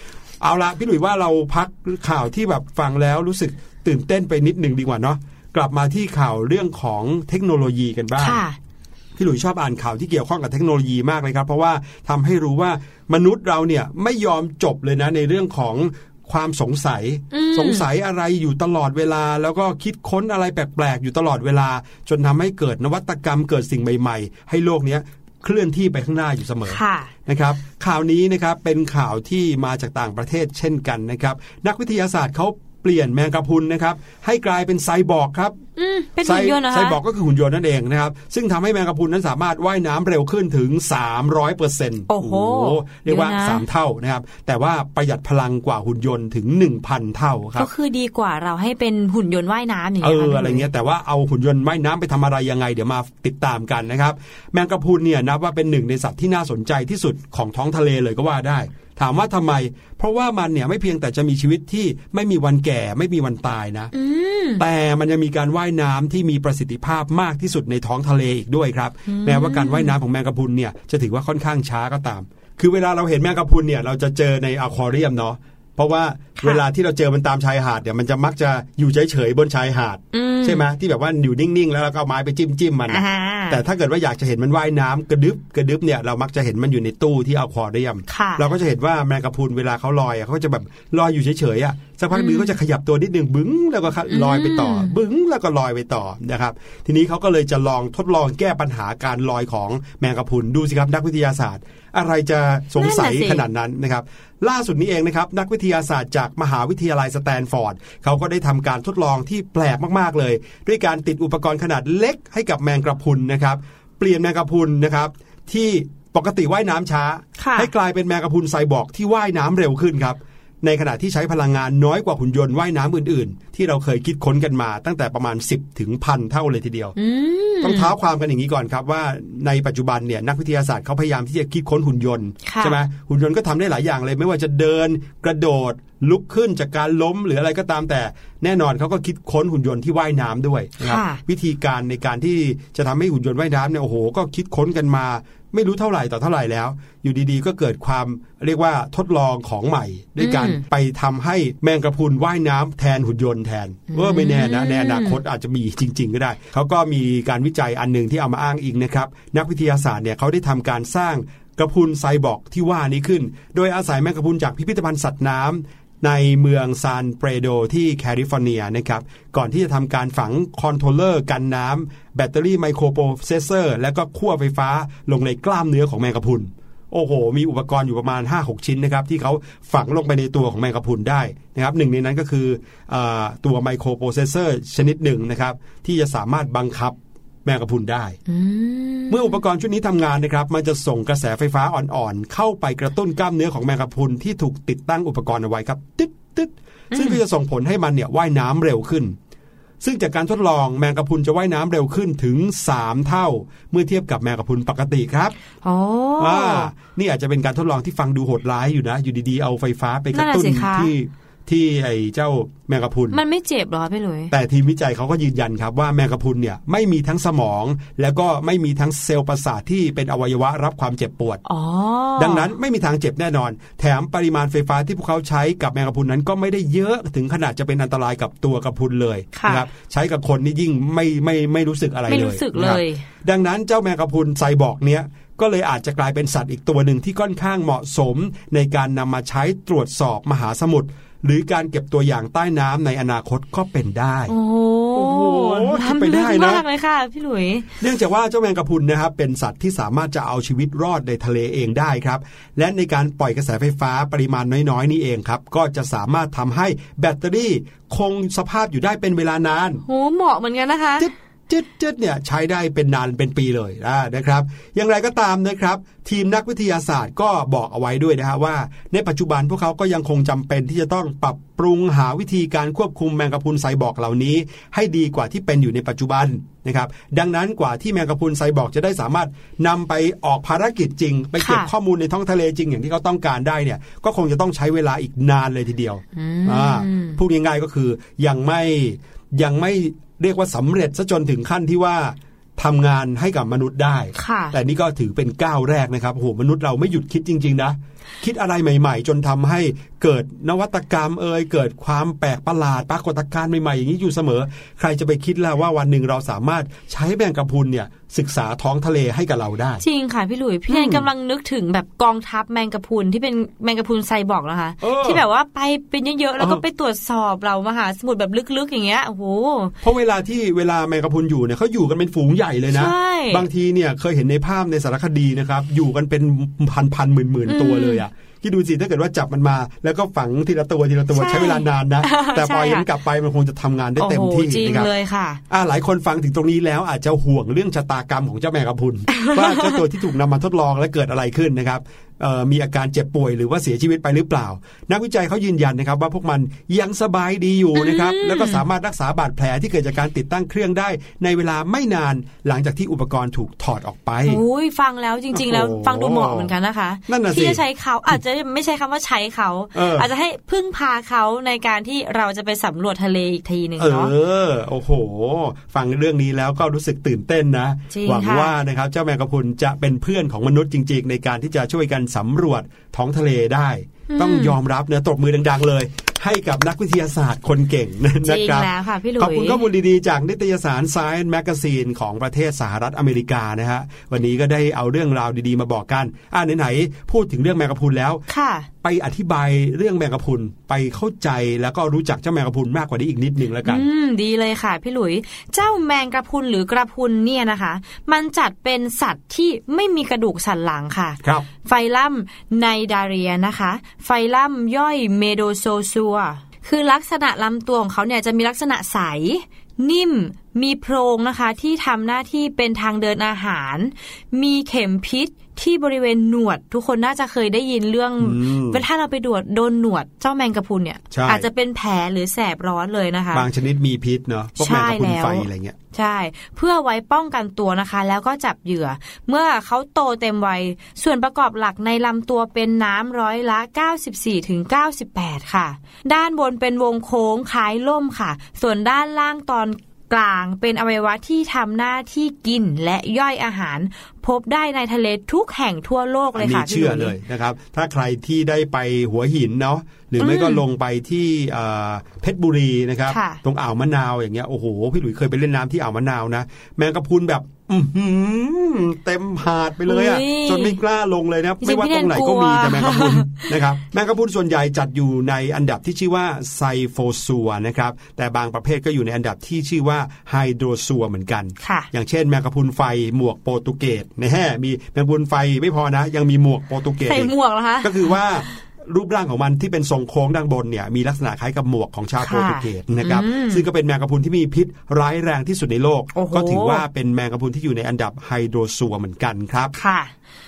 เอาละพี่หลุยว่าเราพักข่าวที่แบบฟังแล้วรู้สึกตื่นเต้นไปนิดหนึ่งดีกว่าเนาะกลับมาที่ข่าวเรื่องของเทคโนโลยีกันบ้างค่ะ พี่หลุยชอบอ่านข่าวที่เกี่ยวข้องกับเทคโนโลยีมากเลยครับ เพราะว่าทำให้รู้ว่ามนุษย์เราเนี่ยไม่ยอมจบเลยนะในเรื่องของความสงสัยอืมสงสัยอะไรอยู่ตลอดเวลา แล้วก็คิดค้นอะไรแปลกๆอยู่ตลอดเวลา จนทำให้เกิดนวัตกรรมเกิดสิ่งใหม่ๆ ให้โลกเนี้ยเคลื่อนที่ไปข้างหน้าอยู่เสมอค่ะนะครับข่าวนี้นะครับเป็นข่าวที่มาจากต่างประเทศเช่นกันนะครับ นักวิทยาศาสตร์เขาเปลี่ยนแมงกะพรุนนะครับให้กลายเป็นไซบอร์กครับอืมเป็นหุ่นยนต์เหรอไซคะบอร์กก็คือหุ่นยนต์นั่นเองนะครับซึ่งทำให้แมงกะพรุนนั้นสามารถว่ายน้ำเร็วขึ้นถึง 300เปอร์เซ็นต์โอ้โหเรียกว่าเยอะนะ3เท่านะครับแต่ว่าประหยัดพลังกว่าหุ่นยนต์ถึง 1,000 เท่าครัก็บคือดีกว่าเราให้เป็นหุ่นยนต์ว่ายน้ำอย่างเอเงี้ยอค่ะอะไรเงี้ยแต่ว่าเอาหุ่นยนต์ว่ายน้ำไปทำอะไรยังไงเดี๋ยวมาติดตามกันนะครับแมงกะพรุนเนี่ยนับว่าเป็นหนึ่งในสัตว์ที่น่าสนใจที่สุดของท้องทะเลเลยก็ว่าได้ ถามว่าทำไม เพราะว่ามันเนี่ยไม่เพียงแต่จะมีชีวิตที่ไม่มีวันแก่ไม่มีวันตายนะอืมแต่มันยังมีการว่ายน้ำที่มีประสิทธิภาพมากที่สุดในท้องทะเลอีกด้วยครับ แม้ว่าการว่ายน้ำของแมงกะพรุนเนี่ยจะถือว่าค่อนข้างช้าก็ตาม คือเวลาเราเห็นแมงกะพรุนเนี่ยเราจะเจอในอควาเรียมเนาะ เพราะว่าค่ะเวลาที่เราเจอมันตามชายหาดเนี่ยมันจะมักจะอยู่เฉยๆบนชายหาดอืมใช่ไหมที่แบบว่าอยู่นิ่งๆ แล้วเราก็เอาไม้ไปจิ้มจิ้มๆมันอ่าอะฮะแต่ถ้าเกิดว่าอยากจะเห็นมันว่ายน้ำกระดึบกระดึบเนี่ยเรามักจะเห็นมันอยู่ในตู้ที่อควาเรียมค่ะเราก็จะเห็นว่าแมงกะพรุนเวลาเขาลอยอะเขาก็จะแบบลอยอยู่เฉยๆอะสักพักหนึงก็จะขยับตัวนิดหนึ่งบึ้งแล้วก็ลอยไปต่ออมบึ้งแล้วก็ลอยไปต่อนะครับ ทีนี้เขาก็เลยจะลองทดลองแก้ปัญหาการลอยของแมงกะพรุนดูสิครับนักวิทยาศาสตร์ อะไรจะสงสัยขนาดนั้นนะครับ ล่าสุดนี้เองนะครับ นักวิทยาศาสตร์จากมหาวิทยาลัยสแตนฟอร์ดเขาก็ได้ทำการทดลองที่แปลกมากๆเลย ด้วยการติดอุปกรณ์ขนาดเล็กให้กับแมงกะพรุนนะครับ เปลี่ยนแมงกะพรุนนะครับที่ปกติว่ายน้ำช้าค่ะให้กลายเป็นแมงกะพรุนไซบอร์กที่ว่ายน้ำเร็วขึ้นครับ ในขณะที่ใช้พลังงานน้อยกว่าหุ่นยนต์ว่ายน้ำอื่นๆ ที่เราเคยคิดค้นกันมาตั้งแต่ประมาณ 10 ถึงพันเท่าเลยทีเดียวอืมต้องเท้าความกันอย่างนี้ก่อนครับว่าในปัจจุบันเนี่ยนักวิทยาศาสตร์เขาพยายามที่จะคิดค้นหุ่นยนต์ค่ะใช่ไหมหุ่นยนต์ก็ทำได้หลายอย่างเลย ไม่ว่าจะเดินกระโดด ลุกขึ้นจากการล้มหรืออะไรก็ตามแต่แน่นอนเขาก็คิดค้นหุ่นยนต์ที่ว่ายน้ำด้วยนะครับค่ะวิธีการในการที่จะทำให้หุ่นยนต์ว่ายน้ำเนี่ยโอ้โห ก็คิดค้นกันมา ไม่รู้เท่าไหร่ต่อเท่าไหร่แล้ว อยู่ดีๆ ก็เกิดความเรียกว่าทดลองของใหม่ ด้วยการอืมไปทำให้แมงกระพรุนว่ายน้ำแทนหุ่นยนต์แทนเออไม่แน่นะในอนาคตอาจจะมีจริง ๆ ก็ได้เขาก็มีการวิจัยอันหนึ่งที่เอามาอ้างอิงนะครับนักวิทยาศาสตร์เนี่ยเขาได้ทำการสร้างกระพุนไซบอร์กที่ว่านี้ขึ้น โดยอาศัยแมงกระพรุนจากพิพิธภัณฑ์สัตว์น้ำ ในเมืองซานเปรโดที่แคลิฟอร์เนียนะครับก่อนที่จะทำการฝังคอนโทรลเลอร์กันน้ำแบตเตอรี่ไมโครโปรเซสเซอร์ และก็ขั้วไฟฟ้าลงในกล้ามเนื้อของแมงกะพรุนโอ้โห มีอุปกรณ์อยู่ประมาณ 5-6 ชิ้นนะครับที่เขาฝังลงไปในตัวของแมงกะพรุนได้นะครับหนึ่งในนั้นก็คืออตัวไมโครโปรเซสเซอร์ชนิดหนึ่งนะครับที่จะสามารถบังคับ แมงกะพรุนได้อืมเมื่ออุปกรณ์ชุดนี้ทำงานนะครับ มันจะส่งกระแสไฟฟ้าอ่อนๆ เข้าไปกระตุ้นกล้ามเนื้อของแมงกะพรุนที่ถูกติดตั้งอุปกรณ์เอาไว้ครับ ตึ๊ดตึ๊ดซึ่งก็จะส่งผลให้มันเนี่ยว่ายน้ำเร็วขึ้น ซึ่งจากการทดลองแมงกะพรุนจะว่ายน้ำเร็วขึ้นถึง 3 เท่า เมื่อเทียบกับแมงกะพรุนปกติครับโอ้อ่านี่อาจจะเป็นการทดลองที่ฟังดูโหดร้ายอยู่นะ อยู่ดีๆเอาไฟฟ้าไปกระตุ้นนั่นน่ะสิคะที่ ที่ไอ้เจ้าแมงกะพรุนมันไม่เจ็บเหรอคะพี่หลุยแต่ทีมวิจัยเขาก็ยืนยันครับว่าแมงกะพรุนเนี่ยไม่มีทั้งสมอง แล้วก็ไม่มีทั้งเซลล์ประสาทที่เป็นอวัยวะรับความเจ็บปวดอ๋อดังนั้นไม่มีทางเจ็บแน่นอน แถมปริมาณไฟฟ้าที่พวกเขาใช้กับแมงกะพรุนนั้นก็ไม่ได้เยอะถึงขนาดจะเป็นอันตรายกับตัวกระพรุนเลยค่ะนะครับใช้กับคนนี่ยิ่งไม่ไม่ไม่รู้สึกอะไรเลยไม่รู้สึกเลนะครับยดังนั้นเจ้าแมงกะพรุนไซบอร์กเนี้ยก็เลยอาจจะกลายเป็นสัตว์อีกตัวหนึ่งที่ค่อนข้างเหมาะสม ในการนำมาใช้ตรวจสอบมหาสมุทร หรือการเก็บตัวอย่างใต้น้ำในอนาคตก็เป็นได้ โอ้โหโอ้โหคิดไปได้ล้ำลึกนะมากเลยค่ะพี่หลุย เนื่องจากว่าเจ้าแมงกะพรุนนะครับเป็นสัตว์ที่สามารถจะเอาชีวิตรอดในทะเลเองได้ครับ และในการปล่อยกระแสไฟฟ้าปริมาณน้อยๆ นี่เองครับ ก็จะสามารถทำให้แบตเตอรี่คงสภาพอยู่ได้เป็นเวลานานโหเหมาะเหมือนกันนะคะ จึ๊ดจึ๊ดจึ๊ดเนี่ยใช้ได้เป็นนานเป็นปีเลยนะครับ อย่างไรก็ตามนะครับ ทีมนักวิทยาศาสตร์ก็บอกเอาไว้ด้วยนะฮะว่า ในปัจจุบันพวกเขาก็ยังคงจำเป็นที่จะต้องปรับปรุงหาวิธีการควบคุมแมงกะพรุนไซบอร์กเหล่านี้ ให้ดีกว่าที่เป็นอยู่ในปัจจุบันนะครับดังนั้นกว่าที่แมงกะพรุนไซบอร์กจะได้สามารถนำไปออกภารกิจจริง ไปเก็บข้อมูลในท้องทะเลจริงอย่างที่เขาต้องการได้เนี่ยก็คงจะต้องใช้เวลาอีกนานเลยทีเดียวอ่าพูดง่ายๆก็คือยังไม่ยังไม่ เรียกว่าสำเร็จซะจนถึงขั้นที่ว่าทำงานให้กับมนุษย์ได้ค่ะแต่นี่ก็ถือเป็นก้าวแรกนะครับโอ้โหมนุษย์เราไม่หยุดคิดจริง ๆ นะ คิดอะไรใหม่ ๆ จนทำให้เกิดนวัตกรรมเอ่ยเกิดความแปลกประหลาดปรากฏการณ์ใหม่ๆอย่างนี้อยู่เสมอ ใครจะไปคิดล่ะว่าวันหนึ่งเราสามารถใช้แมงกะพรุนเนี่ยศึกษาท้องทะเลให้กับเราได้ จริงค่ะพี่หลุยพี่แอนกำลังนึกถึงแบบกองทัพแมงกะพรุนที่เป็นแมงกะพรุนไซบอร์กนะคะเออที่แบบว่าไปเป็นเยอะๆแล้วก็เออไปตรวจสอบเรามหาสมุทรแบบลึกๆ อย่างเงี้ยโอ้โหเพราะเวลาที่เวลาแมงกะพรุนอยู่เนี่ยเขาอยู่กันเป็นฝูงใหญ่เลยนะใช่บางทีเนี่ยเคยเห็นในภาพในสารคดีนะครับอยู่กันเป็นพันพันหมื่นหมื่นๆตัวเลยอะคิดดูสิถ้าเกิดว่าจับมันมา แล้วก็ฝังทีละตัวทีละตัวใช่ใช้เวลานานนะ แต่พอใช่ยัค่ะนกลับไปมันคงจะทำงานได้เต็มโอ้โหที่จริงนะครับเลยค่ะอ่าหลายคนฟังถึงตรงนี้แล้วอาจจะห่วงเรื่องชะตากรรมของเจ้าแมงกะพรุนว่าเจ้าตัวที่ถูกนำมาทดลองและเกิดอะไรขึ้นนะครับเอ่อ มีอาการเจ็บป่วยหรือว่าเสียชีวิตไปหรือเปล่า นักวิจัยเขายืนยันนะครับว่าพวกมันยังสบายดีอยู่นะครับอืมแล้วก็สามารถรักษาบาดแผลที่เกิดจากการติดตั้งเครื่องได้ ในเวลาไม่นานหลังจากที่อุปกรณ์ถูกถอดออกไปอุ้ยฟังแล้วจริง ๆ แล้วโอ้โหฟังดูเหมาะเหมือนกันนะคะนั่นน่ะสิที่จะใช้เขาอาจจะไม่ใช่คำว่าใช้เขาเออออาจจะให้พึ่งพาเขาในการที่เราจะไปสำรวจทะเลอีกทีหนึ่งเอเนาะอโอ้โห ฟังเรื่องนี้แล้วก็รู้สึกตื่นเต้นนะจริงหวังค่ะว่านะครับเจ้าแมงกะพรุนจะเป็นเพื่อนของมนุษย์จริง ๆ ในการที่จะช่วยกันสำรวจท้องทะเลได้ ต้องยอมรับเนะตบมือดัง ๆ เลย ให้กับนักวิทยาศาสตร์คนเก่งนะจริงครับแล้วค่ะพี่หลุยขอบคุณข้อมูลดีๆ จากนิตยสาร Science Magazine ของประเทศสหรัฐอเมริกานะฮะวันนี้ก็ได้เอาเรื่องราวดีๆ มาบอกกันอ่าไหนๆพูดถึงเรื่องแมงกะพรุนแล้วค่ะ ไปอธิบายเรื่องแมงกะพรุนไปเข้าใจแล้วก็รู้จักเจ้าแมงกะพรุนมากกว่านี้อีกนิดหนึ่งแล้วกัน อืมดีเลยค่ะพี่หลุย เจ้าแมงกระพรุนหรือกระพุนเนี่ยนะคะ มันจัดเป็นสัตว์ที่ไม่มีกระดูกสันหลังค่ะ ครับ ไฟลัมไนดาเรียนะคะ ไฟลัมย่อยเมโดโซซัวคือลักษณะลำตัวของเขาเนี่ยจะมีลักษณะใส นิ่มมีโพรงนะคะ ที่ทำหน้าที่เป็นทางเดินอาหาร มีเข็มพิษ ที่บริเวณหนวด ทุกคนน่าจะเคยได้ยินเรื่องอืมเวลาเราไปดวดโดนหนวดเจ้าแมงกะพรุนเนี่ยใช่อาจจะเป็นแผลหรือแสบร้อนเลยนะคะ บางชนิดมีพิษเนาะพวกแมงกะพรุนใช่แล้วไฟอะไรเงี้ยใช่ เพื่อไว้ป้องกันตัวนะคะ แล้วก็จับเหยื่อ เมื่อเขาโตเต็มวัยส่วนประกอบหลักในลำตัวเป็นน้ำร้อยละ 94ถึง98 ค่ะ ด้านบนเป็นวงโค้งคล้ายล่มค่ะ ส่วนด้านล่างตอนกลางเป็นอวัยวะที่ทำหน้าที่กินและย่อยอาหาร พบได้ในทะเลทุกแห่งทั่วโลกเลอัยนี้ค่ะเชื่อพี่หเลยนะครับ ถ้าใครที่ได้ไปหัวหินเนาะหรือไม่ก็อืมลงไปที่เอ่อเพชรบุรีนะครับค่ะตรงอ่าวมะนาวอย่างเงี้ยโอ้โหพี่หลุยเคยไปเล่นน้ำที่อ่าวมะนาวนะ แมงกะพรุนแบบอือหือเต็มหาดไปเลยอะอุ๊ยจนไม่กล้าลงเลยนะจริงๆไม่ว่าตรงไหนพี่แนนก็มีกลัวแต่แมงกะพรุนนะครับแมงกะพรุนส่วนใหญ่จัดอยู่ในอันดับที่ชื่อว่าไซโฟซัวนะครับแต่บางประเภทก็อยู่ในอันดับที่ชื่อว่าไฮโดรซัวเหมือนกันค่ะอย่างเช่นแมงกะพรุนไฟหมวกโปรตุเกสนะฮะมีแมงกะพรุนไฟไม่พอนะ ยังมีหมวกโปรตุเกสใส่อีกหมวกเหรอคะก็คือว่ารูปร่างของมันที่เป็นทรงโค้งด้านบนเนี่ยมีลักษณะคล้ายกับหมวกของชาวค่ะโปรตุเกสนะครับอืมซึ่งก็เป็นแมงกะพรุนที่มีพิษร้ายแรงที่สุดในโลกโอ้โหก็ถือว่าเป็นแมงกะพรุนที่อยู่ในอันดับไฮโดรซัวเหมือนกันครับค่ะ